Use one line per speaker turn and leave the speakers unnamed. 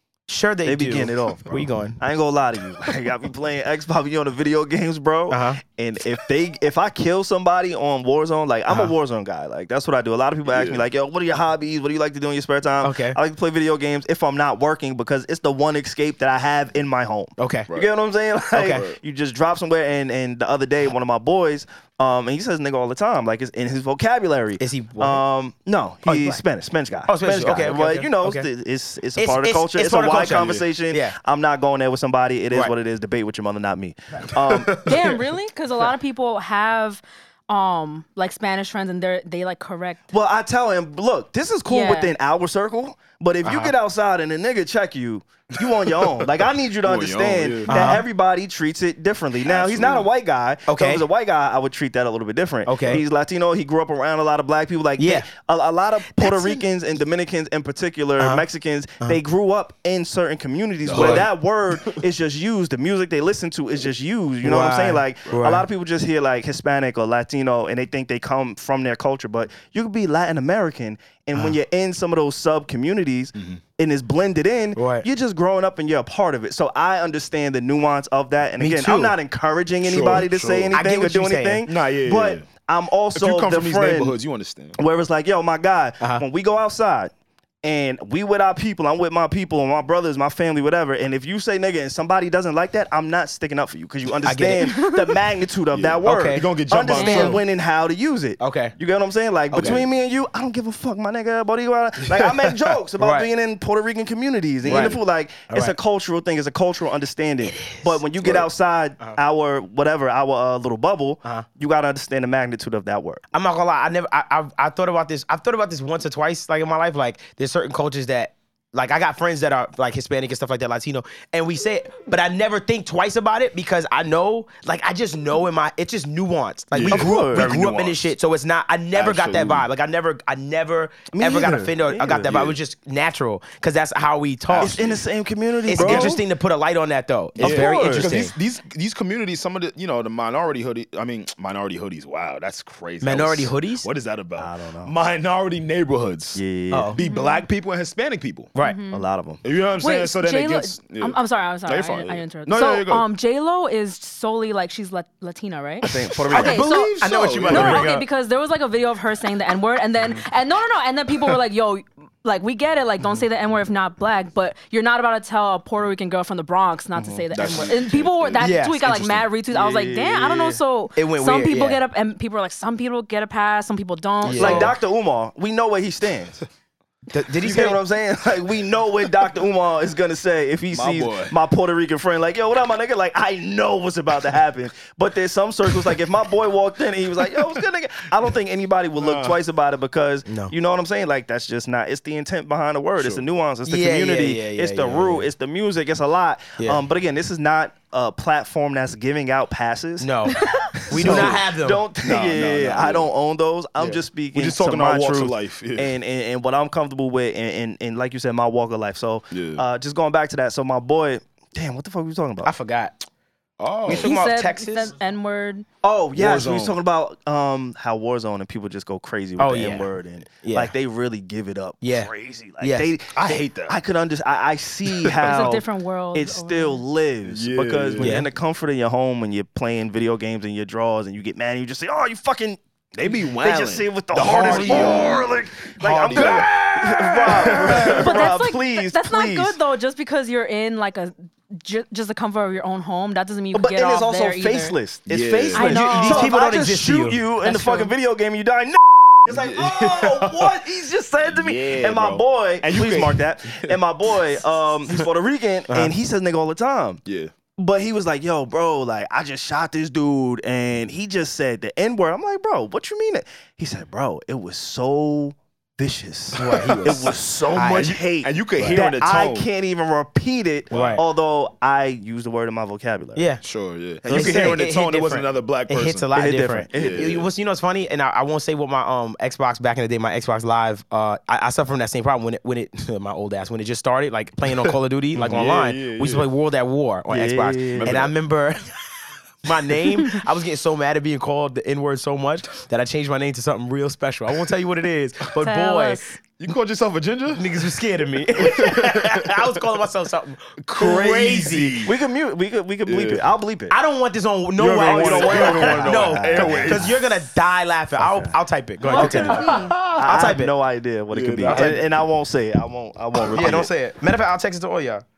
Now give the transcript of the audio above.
Sure, they,
They
do.
be getting it off. Bro.
Where you going?
I ain't gonna lie to you. Like, I be playing Xbox. You on the video games, bro.
Uh-huh.
And if they, if I kill somebody on Warzone, like I'm
Uh-huh.
a Warzone guy. Like that's what I do. A lot of people ask me, like, yo, what are your hobbies? What do you like to do in your spare time?
Okay.
I like to play video games if I'm not working because it's the one escape that I have in my home.
Okay.
You get what I'm saying? Like,
Okay.
You just drop somewhere, and and the other day, one of my boys, um, and he says nigga all the time, like it's in his vocabulary.
Is he white?
Um, no,
Oh, he's
he's
black.
Spanish, Spanish guy.
Oh, Spanish,
guy.
okay, okay,
but
okay,
you know,
okay.
it's, it's it's a
It's-
part of
it's-
culture.
it's
It's, a
part
wide
of culture.
conversation.
Yeah.
I'm not going there with somebody. It is
Right.
what it is. Debate with your mother, not me. Um,
Damn, really? Because a lot of people have um like Spanish friends and they're they like correct.
well, I tell him, look, this is cool
Yeah.
within our circle, but if
Uh-huh.
you get outside and a nigga check you, you on your own. Like I need you to
on your own,
understand
yeah.
that everybody treats it differently. Now he's not a white guy. so
Uh-huh. Okay.
if he's a white guy, I would treat that a little bit different.
Okay.
he's Latino. He grew up around a lot of black people. Like
Yeah.
they- a, a lot of Puerto
That's an-
Ricans and Dominicans in particular, Mexicans, they grew up in certain communities
Right.
where that word is just used. The music they listen to is just used. You know what I'm saying?
Right.
Like
Right.
a lot of people just hear like Hispanic or Latino and they think they come from their culture, but you could be Latin American. And
Uh.
when you're in some of those sub communities
Mm-hmm.
and it's blended in,
Right.
you're just growing up and you're a part of it. So I understand the nuance of that. And
Me
again,
too.
I'm not encouraging anybody to say
I get
anything or
what
do
you're saying.
anything.
Nah, yeah, yeah,
But
yeah.
I'm
if
also
you come
the
from these
friend
neighborhoods, you understand.
where it's like, yo, my guy,
Uh-huh.
when we go outside and we with our people, I'm with my people and my brothers, my family, whatever. And if you say nigga and somebody doesn't like that, I'm not sticking up for you because you
get
understand the magnitude of that word.
Okay. You
gonna get jumped by
Understand
yourself.
when and how to use it.
Okay.
You get what I'm saying? Like between me and you, I don't give a fuck, my nigga. But you wanna- like I make jokes about
Right.
being in Puerto Rican communities and
Right.
even for like it's a
Alright.
cultural thing, it's a cultural understanding. But when you get outside
Uh-huh.
our whatever our uh, little bubble, you gotta understand the magnitude of that word.
I'm not gonna lie. I never. I, I've I thought about this. I've thought about this once or twice, like in my life. Like there's certain cultures that, like I got friends that are like Hispanic and stuff like that, Latino, and we say it, but I never think twice about it because I know, like I just know in my, it's just nuanced. Like we
Of
grew, up,
course.
we
Very
grew up in this
nuanced.
shit, so it's not. I never got that
Absolutely.
vibe. Like I never, I never
Me
ever got
either.
offended. Or,
Me
I got that
either.
vibe. It was just natural because that's how we talk.
It's in the same community,
It's
bro.
interesting to put a light on that though. It's
Of
very
course.
Because
interesting.
these, these these communities, some of the you know the minority hoodie. I mean minority hoodies. Wow, that's crazy. That
Minority
was-
hoodies?
What is that about? I don't know. Minority neighborhoods.
Yeah.
Oh.
Be black people and Hispanic people.
Right.
A lot of them.
You know what I'm saying?
Mm-hmm. Wait,
So then
J
it
Lo.
gets. yeah.
I'm, I'm sorry. I'm sorry.
you're fine.
I, I interrupted.
No, no,
so
you're good.
um, J Lo is solely like she's lat- Latina, right? I think
Puerto Rican.
Okay,
I
so
believe
I know what
so.
you meant
No,
to
no,
bring
okay,
up.
because there was like a video of her saying the N word, and then and no, no, no, and then people were like, "Yo, like we get it, like don't say the N word if not black, but you're not about to tell a Puerto Rican girl from the Bronx not to say the N
Mm-hmm. That's-
word. And people were that
Yeah,
tweet got like mad retweets. I was like, damn, I don't know. So
It went
some
weird,
people
yeah.
get up and people are like, some people get a pass, some people don't.
Yeah.
So-
Like Dr. Umar, we know where he stands.
Th- did he
You
say
get what I'm saying? Like we know what Dr. Umar is gonna say if he
My
sees
boy.
my Puerto Rican friend. Like, yo, what up, my nigga? Like, I know what's about to happen. But there's some circles. Like, if my boy walked in and he was like, "Yo, what's good, nigga?" I don't think anybody would look twice about it because
No.
you know what I'm saying. Like, that's just not. It's the intent behind the word. It's the nuance. It's the
Yeah, yeah,
community.
yeah, yeah,
it's the
yeah,
rule.
yeah.
It's the music. It's a lot.
Yeah.
Um, but again, this is not a platform that's giving out passes.
No, we do
So
not have them.
Don't think,
No, no,
yeah, yeah,
no.
I don't own those. I'm
Yeah.
just speaking.
We're just
to
talking
my
our walks of
truth
life, yeah.
and, and and what I'm comfortable with, and and, and like you said, my walk of life. So,
Yeah.
uh, just going back to that. So my boy, damn, what the fuck were we talking
I
about?
forgot.
Oh,
talking
he
about
said,
Texas?
N word.
Oh yes, we
Warzone.
was talking about um how Warzone and people just go crazy with
Oh,
the
yeah.
N word and
Yeah.
like they really give it up.
Yeah.
crazy. Like
Yeah.
they,
I
they-
hate that.
I could understand. I, I see
It's
how
a different world.
it
over
still lives
Yeah,
because when
yeah.
you're in the comfort of your home and you're playing video games in your drawers and you get mad and you just say, "Oh, you fucking."
They be
They
wildin'.
just say with the,
The
hardest
hard
roar, like, like I'm
Hard
good. Rob,
But
Rob,
that's like
please,
that's
please.
not good though. Just because you're in like a ju- just the comfort of your own home, that doesn't mean you can
But
get
it is
off
also
there either.
faceless. It's
Yeah.
faceless.
I
know. These
so
people
if I
don't
just
exist to
shoot
you.
you, in the
That's
fucking
true.
video game and you die. No. It's like, oh, what he's just said to me.
Yeah,
and my
bro.
boy,
And you
please
can-
mark that. And my boy, um, he's Puerto Rican,
Uh-huh.
and he says nigga all the time.
Yeah.
But he was like, yo, bro, like, I just shot this dude and he just said the N word. I'm like, bro, what you mean? It? He said, bro, it was so vicious. it was so much hate.
and you could hear
that
in the
I
tone.
can't even repeat it,
Right.
although I use the word in my vocabulary.
Yeah.
Sure, yeah.
They
And you can
say
hear in
it
the
hit
tone there
different.
wasn't another black person.
It hits a lot
It hit
different.
different. It hit
Yeah.
You, you- what's- you know what's funny, and I, I won't say what my um Xbox back in the day, my Xbox Live, uh, I, I suffered from that same problem when it when it my old ass when it just started like playing on Call of Duty like online.
yeah,
we used to play World at War on
Yeah,
Xbox,
yeah, yeah.
and I remember. My name, I was getting so mad at being called the N word so much that I changed my name to something real special. I won't tell you what it is, but
Tell
boy,
us.
You called yourself a ginger?
niggas was scared of me. I was calling myself something crazy.
We could mute, we could, we could bleep it. I'll bleep it.
I don't want this on no
don't
way.
want it. You don't want it
no,
on airwaves.
because you're gonna die laughing. I'll, I'll type it. Go ahead, continue.
I,
I'll
I
type
have
it.
no idea what it could be,
I'll
and,
type it.
and I won't say it. I won't. I won't repeat
Yeah, don't
it.
say it. Matter of fact, I'll text it to all y'all.